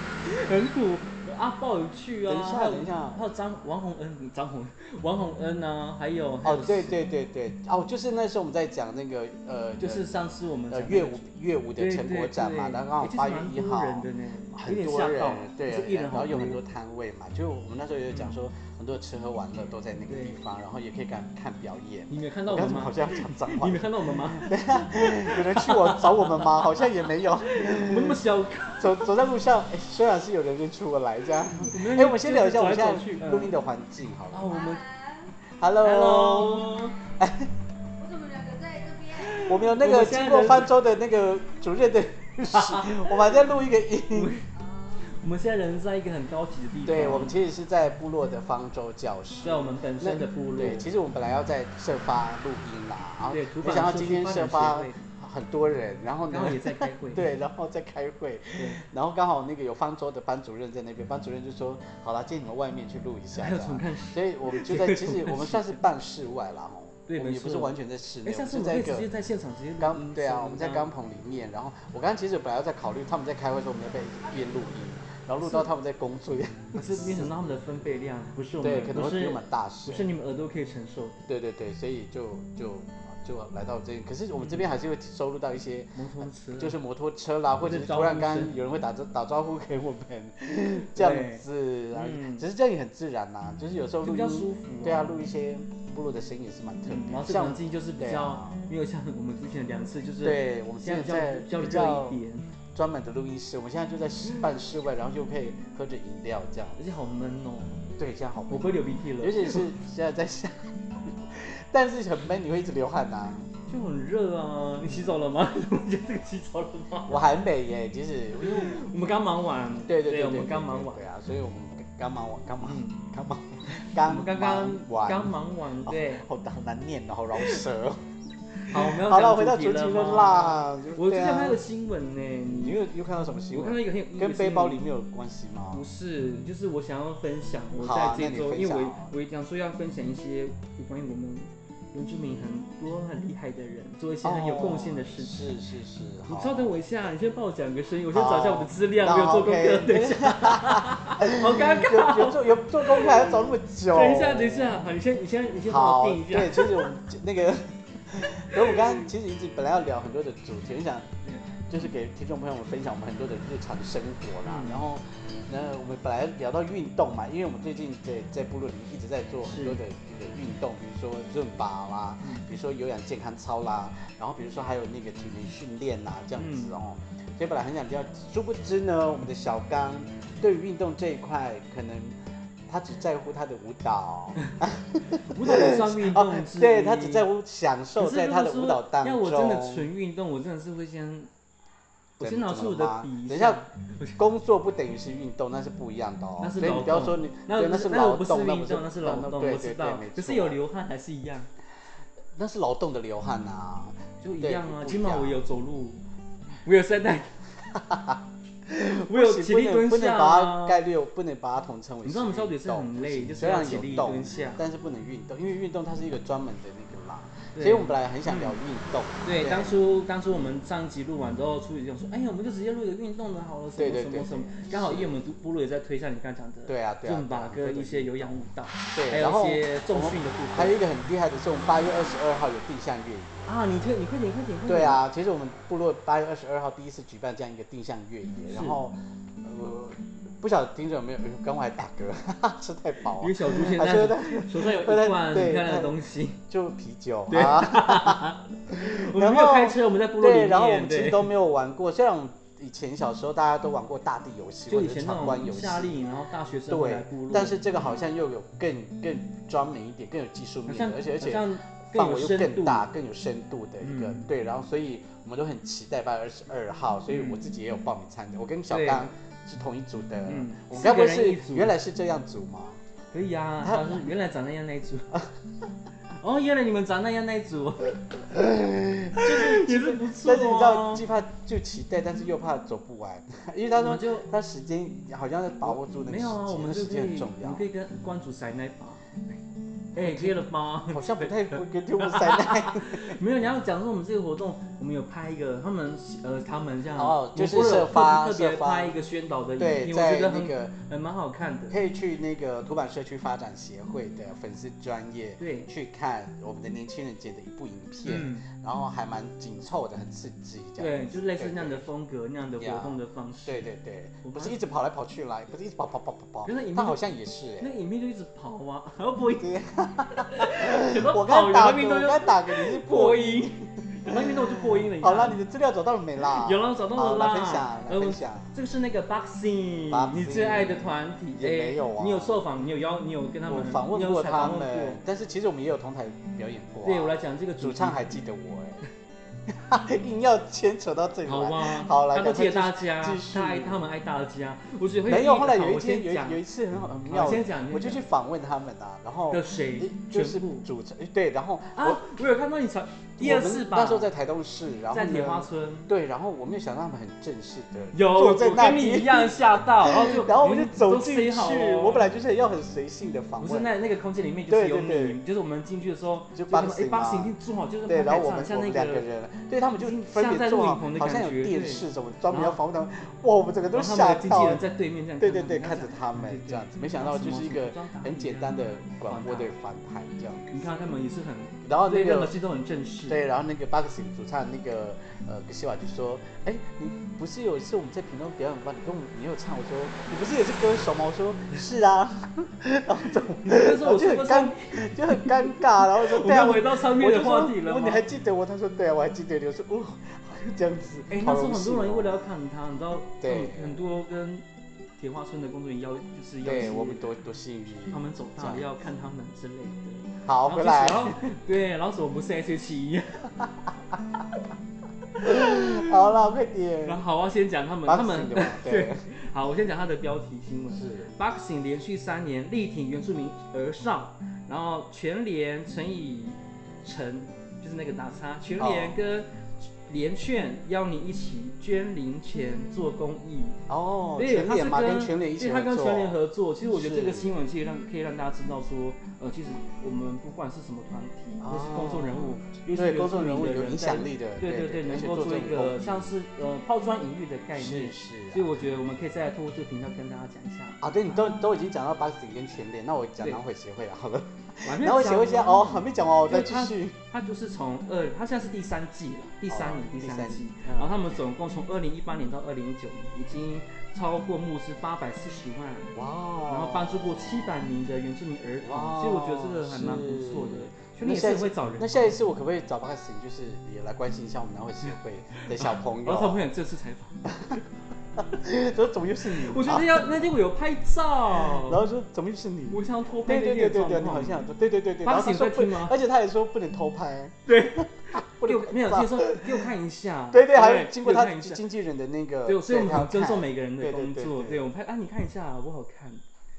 很苦。阿豹有去啊，等一下还有等一下还有张王洪恩、张洪王洪恩啊，还有 还有哦对对对对哦，就是那时候我们在讲那个呃就是上次我们呃讲乐那个舞乐舞的对成果对展嘛，对然后刚好哎其实八月蛮一多号，人的呢，有很点多吓人到，就是对，艺人哦嗯然后好有多很多摊位嘛，就我们那时候也讲说，很多吃喝玩乐都在那个地方，然后也可以看看表演。你没有看到我我刚们才好吗？像要讲脏话你，没有看到我们吗？有人去我找我们吗？好像也没有。 我们那么小，哦走走在路上，哎，虽然是有人认出我来这样。我们那哎，个我们先聊一下我走们来现走去嗯在录音的。的环境好啊，了。我们 Hello， Hello，我怎么两个在这边？我们有那我个们现在经过人翻州的那个主任的事，我们还在录一个音。 我们现在人在一个很高级的地方。对，我们其实是在部落的方舟教室在。我们本身的部落。对，其实我们本来要在社发录音啦，然后对土没法想到社区今天发社展发协会很多人，然后呢。刚好也在开 会对，然后在开会，对，然后刚好那个有方舟的班主任在那边，班主任就说：“好啦，借你们外面去录一下。还这有样”重看。所以我们就 在，其实我们算是半室外啦，吼，对我们没也不是错完全在室内，我哎，上们次是我在们一可以直接个在现场直接录嗯钢，音对啊，声我们在音钢棚里面，然后我刚刚其实本来要在考虑他们在开会的时候，我们要不要一边录音，然后录到他们在工作，可是变成他们的分贝量，不是我们，对，可能会不比是我们大声不。是你们耳朵可以承受的。对对对，所以就就就来到这里。可是我们这边还是会收入到一些，摩托车就是摩托车啦，或者是嗯招突然呼刚声有人会打招打招呼给我 们，这样子啊，嗯只是这样也很自然啦。就是有时候就录比较音，舒服、对啊，录一些部落的声音也是蛮特嗯，别然的，后这像环境就是比对较啊没有像我们之前两次就是对我们现现在在比较比比较热较一点，专门的录音室，我们现在就在室半室外，然后又可以喝着饮料这样，而且好闷哦，对，这样好我不？会流鼻涕了尤，其是现在在下， 但是很闷，你会一直流汗呐、就很热啊。你洗澡了吗？ 我们就这个洗澡了吗？我还美耶，其实因为我我们刚忙完，对对对对，我们对刚对忙对完，对啊，所以我们刚忙完，刚忙嗯，刚忙，我们刚刚完，哦刚忙完，对， 好好难念哦，好饶舌哦。好，我们要好了，讲回到主题了了吗。啦。我之对前啊看到个新闻呢，你你又又看到什么新我看到闻？一个很有一个跟新背闻包里面有关系吗不？是，就是我想要分享，我好啊在这一那你周，分因为享我啊我想说要分享一些有关于我们原住民很多很厉害的人，做一些很有贡献的事情。情。哦是是是，你好稍等我一下，你先帮我讲个声音，我我先找一下我的资料，没有做功课， 等一下，下。好尴 尬。有有做有做功课，还要找那么久？ 等一下，等一下，好，你先，你先，你先帮好我定，一下对，。其实我们那个， 所以我刚刚其实一直本来要聊很多的主题，我想嗯就是给听众朋友们分享我们很多的日常生活啦。嗯然后，那我们本来聊到运动嘛，因为我们最近对在部落里面一直在做很多的这个运动，比如说润拔啦，嗯比如说有氧健康操啦，然后比如说还有那个体能训练啦，这样嗯子哦。所以本来很想聊，殊不知呢，我们的小刚对于运动这一块可能。他只在乎他的舞蹈，舞蹈也算运动之哦啊一。对他只在乎享受可是在如他果的说舞蹈当中。要我真的纯运动，我真的是会先，我怎先拿怎出我么的了吗笔。等一下，工作不等于是运动，那是不一样的哦。那是所以你劳不要动说你，那对，那是那劳不是动，那运动，那是劳动，对对我知对道没。可是错有流汗还是一样，那是劳动的流汗呐，就一对样啊。不起一码样我有走路，我有 晒太阳，我不有行起不立能蹲不能把下它啊。概率不能把它统称为。你知道我们少女是很累，就是虽要然起有立动蹲，下。但是不能运动，因为运动它是一个专门的那个啦。对所以我们本来很想聊运动。对，当初当初我们上一集录完之后，初雨就说：“哎呀，我们就直接录一个运动的好了，什对么对什对么什么。”刚好因为我们部落也在推向你刚才讲的对啊对啊，正把对啊跟一些有氧舞蹈，对还然有后一些重我们训的部还分有一个很厉害的是，我们八月二十二号有定向越野。啊。你快，你快点，快点，快点！对，啊，其实我们部落八月二十二号第一次举办这样一个定向越野，是然后呃，不晓得听众有没有，哎呦刚我还打嗝，哈 哈，吃太饱因为啊，小猪现还是在在手上有一会在罐很对漂亮在的 东西。就啤酒对啊，我们没有开车，我们在部落里对，面。然后我们其实都没有玩过，虽然我们以前小时候大家都玩过大地游戏就或以者是前那闯关种游戏夏，令营，然后大学生会来对部落，，但是这个好像又有更更专门一点、更有技术好面像的，而且而好且像更范有围又深更度，大、更有深度的一个、嗯对，然后所以我们都很期待八月二十二号，所以我自己也有报名参加，我跟小对刚是同一组的，嗯我们四该不个会人一是组原来是这样组吗？可以 啊，他是原来长那样那一组。 哦，原来你们长那样那一 组，也是不错但是你知道，哦。既怕就期待，但是又怕走不完， 因为他我说们就他时间好像要把握住那个没时有啊，我间，们那就时可间很以重，我要们可。以跟关主塞奶吧。哎，可以了吧？ 好像不太会跟六五三 那没有，你要讲说我们这个活动，我们有拍一个他们呃他们这样，哦就是我们会有社发特别特别社发拍一个宣导的影对，片，我在觉得那很个很蛮好看的。可以去那个土板社区发展协会的粉丝专业对，去看我们的年轻人节的一部影片，嗯，然后还蛮紧凑的，很刺激这样。对，就类似对那样的风格，那样的活动的方式。对对对我，不们是一直跑来跑去啦，不是一直跑跑跑跑跑可是你，们他好像也是那哎、影片就一直跑啊， 然后播音， 对，有时候我跑刚有打的给运我动就刚打给你是破破音。音， 有的运动就破音了。好了了，，你的资料找到了没啦？有了找到好了啦。来分享，来呃分享。这个是那个 boxing， Boxing 你最爱的团体也哎没有啊你有受访，你有邀，你有跟他我们访你问有过采他访问过们，但是其实我们也有同台表演过、啊。对我来讲这个主主题唱还记得我哎、 硬要牵扯到这里好来。吧，好来他都记得赶大快家继续，他爱他们爱大家，我觉得会没有，一后来好有一我天先有讲一有一次很好很好妙我，先讲，我就去访问他们啊，然后的谁诶就全是部主持诶对，然后我、啊，我有看到你传第我二们次吧，嗯那时候在台东市，然后在铁花呢，村。对，然后我没有想到他们很正式的有，坐我在那跟你一边，样吓到，然后 就然后我们就嗯走都进 say 去，好哦我本来就是要很随性的访不是问，那那个空间里面就是有对对你，就是我们进去的时候就把 boxing 哎嘛把行定做好，就是对，拍然后照我们我像那们两个人，对他们就分像别在做录好影棚，的好像有感觉电对视什么专门要然后访问他们，哇，我们整个都然后吓他们的经纪到人，在对面这样看对他们，对对，然后看着他们这样子，没想到就是一个很简单。的广播的反弹这样对对对对对对对对对对对对对对对对对对你看他们也是很，然后那对任何个事都很正式。对，然后那个 boxing 主唱那个呃葛西瓦就说，哎，你不是有一次我们在屏东表演吗？你跟我们你有唱，我说你不是也是歌手吗？我说是啊， 然后就那时然候后我啊就是很不是尴就很尴尬，然后我 说我对啊，们我回到上面我就的说话题了我吗你还？记得我？他说对啊，我还记得你。我说哦，这样子，哎，那好时候荣很幸多人哦为了要看他，你知道，对很多跟铁花村的工作人员要就是要对求我们多多幸运。他们走大了要看他们之类的。好，回来。然后就是然后对，老鼠我们是 S 七一。 好了，快点。然后好，我先讲他们，他 boxing 们 的嘛，对，好，我先讲他的标题新闻。是 Boxing 连续三年力挺原住民而上，然后全联乘以乘就是那个打叉，全联哦跟联券邀你一起捐零钱做公益。哦，对，全他是脸嘛，跟全脸一起对他合跟作全联合作。其实我觉得是这个新闻其实让可以让大家知道说，呃，其实我们不管是什么团体或是公众人物，尤其哦是对原公住众民人物的有人影在响力的，对对对对，而能且够做做这一个公益像是呃抛砖引玉的概念是，所是以啊。我觉得我们可以再来透过这个频道跟大家讲一下。啊，对你都都已经讲到 boxing 跟全脸，那我讲南回协会了，好了，我还没南有回协会现在讲哦完还没讲完，我再因为继他续。它就是从二，它现在是第三季了，第三年哦、第第三三季季，然后他们总共从二零一八年到二零一九年，已经超过募资八百四十万，哇哦，然后帮助过七百名的原住民儿童，哇所以我觉得这个还蛮不错的是。兄弟也是很会找人，那下一次我可不可以找 boxing，就是也来关心一下我们南回协会的小朋然后他们友？很正式采访，说 怎么又是你？我觉啊得要那天我有拍照，然后说怎么又是你？我想偷对拍那对天对的对对，状你好况。像有对对对对，八然后他喜说在不听吗而且他也说不能偷拍，对，不给能我没有，拍就是说给我看一下。对对，还对有经过他给我看一下经纪人的那个，对，所以我们他要很尊重看每个人的对对工对作。对对，我们拍啊，你看一下好不好看？